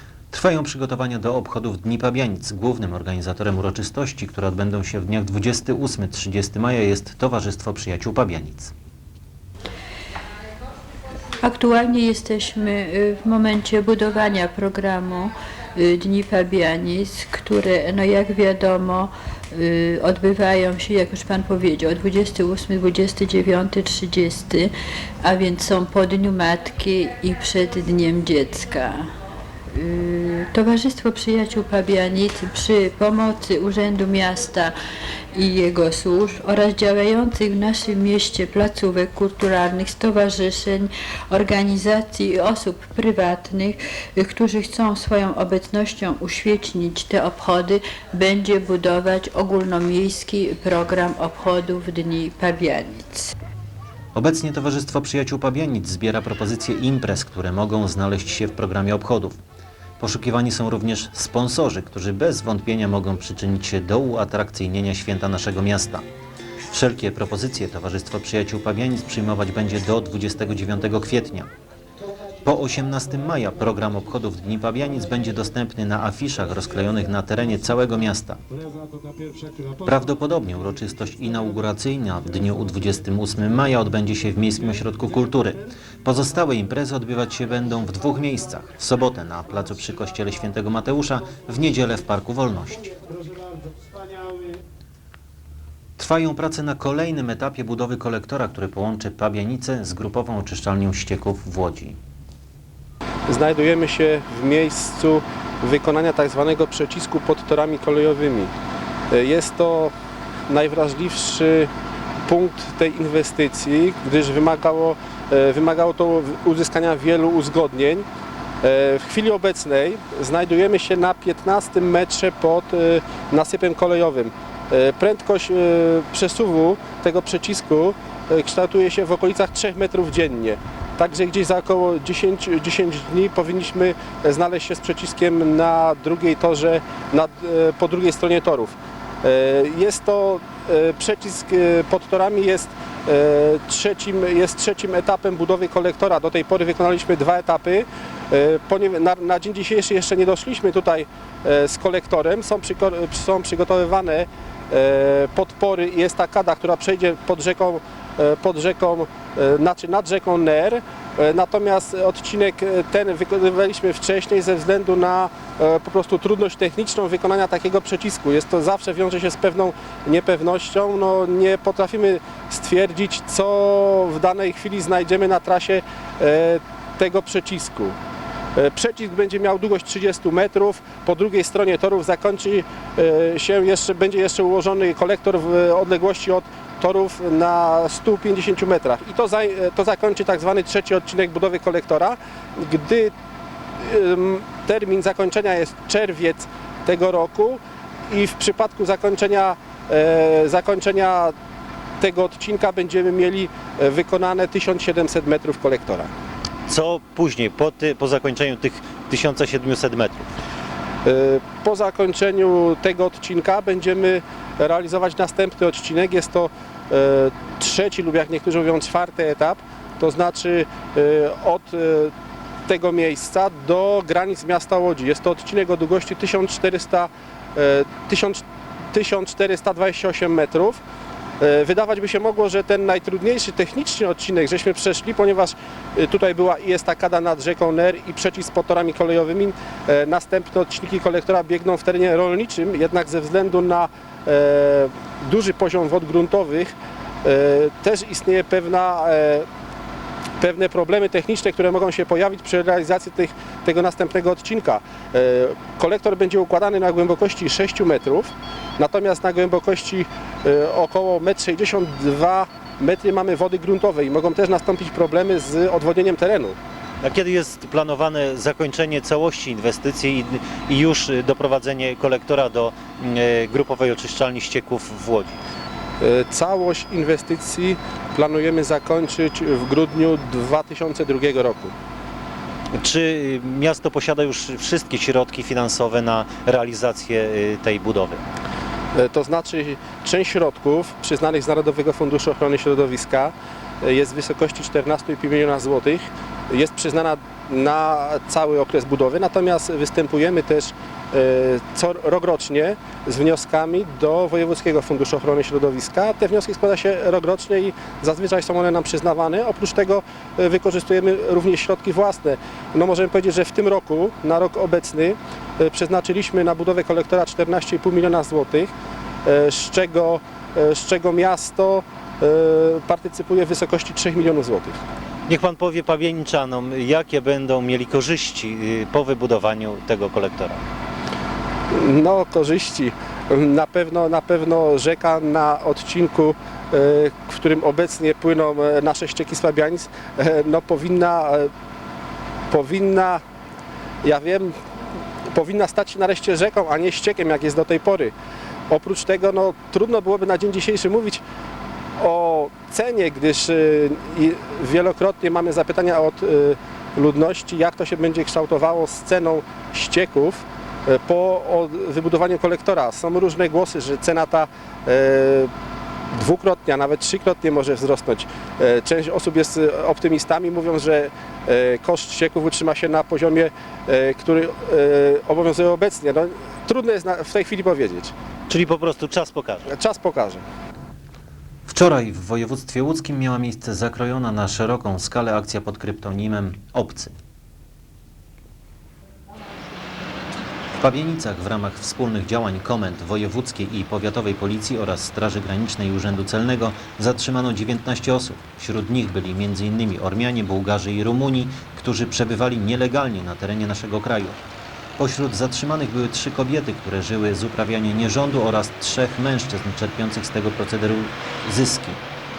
Trwają przygotowania do obchodów Dni Pabianic. Głównym organizatorem uroczystości, które odbędą się w dniach 28-30 maja jest Towarzystwo Przyjaciół Pabianic. Aktualnie jesteśmy y, w momencie budowania programu y, Dni Fabianic, które no jak wiadomo y, odbywają się, jak już Pan powiedział, 28, 29, 30, a więc są po Dniu Matki i przed Dniem Dziecka. Y, Towarzystwo Przyjaciół Pabianic przy pomocy Urzędu Miasta i jego służb oraz działających w naszym mieście placówek kulturalnych, stowarzyszeń, organizacji i osób prywatnych, y, którzy chcą swoją obecnością uświetnić te obchody, będzie budować ogólnomiejski program obchodów Dni Pabianic. Obecnie Towarzystwo Przyjaciół Pabianic zbiera propozycje imprez, które mogą znaleźć się w programie obchodów. Poszukiwani są również sponsorzy, którzy bez wątpienia mogą przyczynić się do uatrakcyjnienia święta naszego miasta. Wszelkie propozycje Towarzystwo Przyjaciół Pabianic przyjmować będzie do 29 kwietnia. Po 18 maja program obchodów Dni Pabianic będzie dostępny na afiszach rozklejonych na terenie całego miasta. Prawdopodobnie uroczystość inauguracyjna w dniu 28 maja odbędzie się w Miejskim Ośrodku Kultury. Pozostałe imprezy odbywać się będą w dwóch miejscach. W sobotę na placu przy Kościele Świętego Mateusza, w niedzielę w Parku Wolności. Trwają prace na kolejnym etapie budowy kolektora, który połączy Pabianice z grupową oczyszczalnią ścieków w Łodzi. Znajdujemy się w miejscu wykonania tak zwanego przecisku pod torami kolejowymi. Jest to najwrażliwszy punkt tej inwestycji, gdyż wymagało, e, wymagało to uzyskania wielu uzgodnień. E, W chwili obecnej znajdujemy się na 15 metrze pod e, nasypem kolejowym. E, Prędkość e, przesuwu tego przycisku e, kształtuje się w okolicach 3 metrów dziennie. Także gdzieś za około 10, 10 dni powinniśmy e, znaleźć się z przyciskiem na drugiej torze, na, e, po drugiej stronie torów. E, Jest to przycisk e, pod torami jest trzecim, jest trzecim etapem budowy kolektora. Do tej pory wykonaliśmy dwa etapy. Na, na dzień dzisiejszy jeszcze nie doszliśmy tutaj z kolektorem. Są, przyko- są przygotowywane podpory i estakada, która przejdzie pod rzeką, pod rzeką e, znaczy nad rzeką Ner. E, Natomiast odcinek e, ten wykonywaliśmy wcześniej ze względu na e, po prostu trudność techniczną wykonania takiego przycisku. Jest to zawsze wiąże się z pewną niepewnością. No, nie potrafimy stwierdzić, co w danej chwili znajdziemy na trasie e, tego przycisku. E, Przecisk będzie miał długość 30 metrów. Po drugiej stronie torów zakończy e, się jeszcze, będzie jeszcze ułożony kolektor w odległości od torów na 150 metrach. I to, za, to zakończy tak zwany trzeci odcinek budowy kolektora, gdy termin zakończenia jest czerwiec tego roku i w przypadku zakończenia, e, zakończenia tego odcinka będziemy mieli e, wykonane 1700 metrów kolektora. Co później, po, ty, po zakończeniu tych 1700 metrów? E, Po zakończeniu tego odcinka będziemy realizować następny odcinek. Jest to e, trzeci lub jak niektórzy mówią czwarty etap, to znaczy e, od tego miejsca do granic miasta Łodzi. Jest to odcinek o długości 1400, e, 1000 1428 metrów. E, Wydawać by się mogło, że ten najtrudniejszy technicznie odcinek żeśmy przeszli, ponieważ e, tutaj była i estakada nad rzeką Ner i przecisk pod torami kolejowymi. E, Następne odcinki kolektora biegną w terenie rolniczym, jednak ze względu na duży poziom wod gruntowych też istnieje pewna pewne problemy techniczne, które mogą się pojawić przy realizacji tych, tego następnego odcinka. E, Kolektor będzie układany na głębokości 6 metrów, natomiast na głębokości e, około 1,62 m metry mamy wody gruntowej i mogą też nastąpić problemy z odwodnieniem terenu. A kiedy jest planowane zakończenie całości inwestycji i, i już doprowadzenie kolektora do y, grupowej oczyszczalni ścieków w Łodzi? E, Całość inwestycji planujemy zakończyć w grudniu 2002 roku. Czy y, miasto posiada już wszystkie środki finansowe na realizację y, tej budowy? E, To znaczy część środków przyznanych z Narodowego Funduszu Ochrony Środowiska e, jest w wysokości 14,5 miliona złotych. Jest przyznana na cały okres budowy, natomiast występujemy też e, co rokrocznie z wnioskami do Wojewódzkiego Funduszu Ochrony Środowiska. Te wnioski składa się rokrocznie i zazwyczaj są one nam przyznawane. Oprócz tego e, wykorzystujemy również środki własne. No możemy powiedzieć, że w tym roku, na rok obecny, e, przeznaczyliśmy na budowę kolektora 14,5 miliona złotych, z czego, z czego miasto partycypuje w wysokości 3 milionów złotych. Niech pan powie pawieniczanom, jakie będą mieli korzyści y, po wybudowaniu tego kolektora. No, korzyści. Na pewno, na pewno rzeka na odcinku, e, w którym obecnie płyną e, nasze ścieki Słabianic, e, no powinna, powinna, ja wiem, powinna stać się nareszcie rzeką, a nie ściekiem, jak jest do tej pory. Oprócz tego, no trudno byłoby na dzień dzisiejszy mówić o cenie, gdyż wielokrotnie mamy zapytania od ludności, jak to się będzie kształtowało z ceną ścieków po od- wybudowaniu kolektora. Są różne głosy, że cena ta e, dwukrotnie, a nawet trzykrotnie może wzrosnąć. E, Część osób jest e, optymistami, mówią, że e, koszt ścieków utrzyma się na poziomie, e, który e, obowiązuje obecnie. No, trudno jest w tej chwili powiedzieć. Czyli po prostu czas pokaże. Czas pokaże. Wczoraj w województwie łódzkim miała miejsce zakrojona na szeroką skalę akcja pod kryptonimem Obcy. W Pawienicach w ramach wspólnych działań komend wojewódzkiej i powiatowej policji oraz Straży Granicznej i Urzędu Celnego zatrzymano 19 osób. Wśród nich byli m.in. Ormianie, Bułgarzy i Rumuni, którzy przebywali nielegalnie na terenie naszego kraju. Pośród zatrzymanych były trzy kobiety, które żyły z uprawiania nierządu oraz trzech mężczyzn czerpiących z tego procederu zyski.